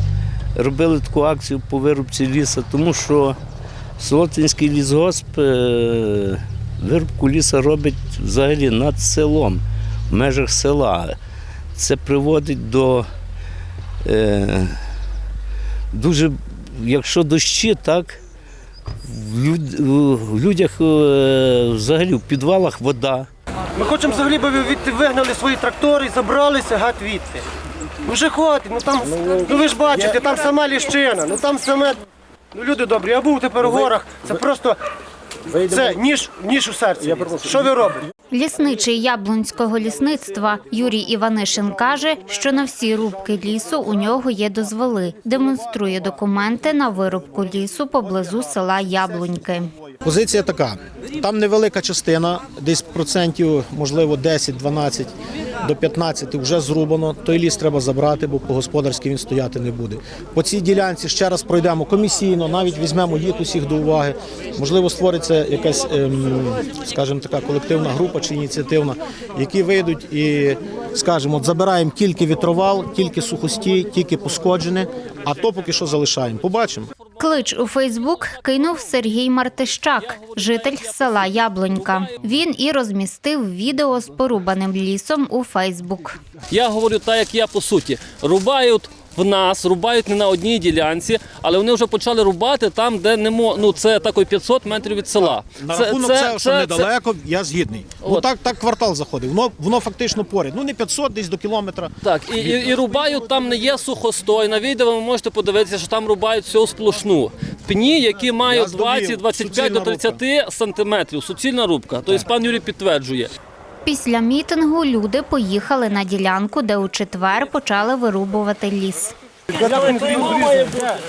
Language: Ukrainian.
робили таку акцію по вирубці лісу, тому що Солотинський лісгосп е, вирубку лісу робить взагалі над селом, в межах села. Це приводить до е, дуже, якщо дощі, так, в, люд, в людях е, взагалі в підвалах вода. Ми хочемо взагалі, ви відти вигнали свої трактори і забралися гад відти. Ну вже хватить, ну там, ну ви ж бачите, там сама ліщина, ну там саме. Ну люди добрі, я був тепер у горах, це просто це ніж, ніж у серці. Що ви робите? Лісничий яблунського лісництва Юрій Іванишин каже, що на всі рубки лісу у нього є дозволи. Демонструє документи на вирубку лісу поблизу села Яблуньки. Позиція така: там невелика частина, десь процентів, можливо, 10-12 до 15 вже зрубано. Той ліс треба забрати, бо по-господарськи він стояти не буде. По цій ділянці ще раз пройдемо комісійно, навіть візьмемо їх усіх до уваги. Можливо, створиться якась, ем, скажімо, така колективна група чи ініціативна, які вийдуть і скажемо, от забираємо тільки вітровал, тільки сухостій, тільки пошкоджене, а то поки що залишаємо. Побачимо. Клич у Фейсбук кинув Сергій Мартищак, житель села Яблонька. Він і розмістив відео з порубаним лісом у Фейсбук. Я говорю так, як я по суті. Рубають в нас, рубають не на одній ділянці, але вони вже почали рубати там, де не мо... ну це такої 500 метрів від села. На рахунок цього, що недалеко, я згідний. Ну От. так, так квартал заходив. Воно, воно фактично поряд. Ну не 500, десь до кілометра. Так, і, і, і рубають там не є сухостой. На відео ви можете подивитися, що там рубають всю сплошну. Пні, які мають здобів. 20-25 до 30 сантиметрів. Суцільна рубка. Тобто пан Юрій підтверджує. Після мітингу люди поїхали на ділянку, де у четвер почали вирубувати ліс.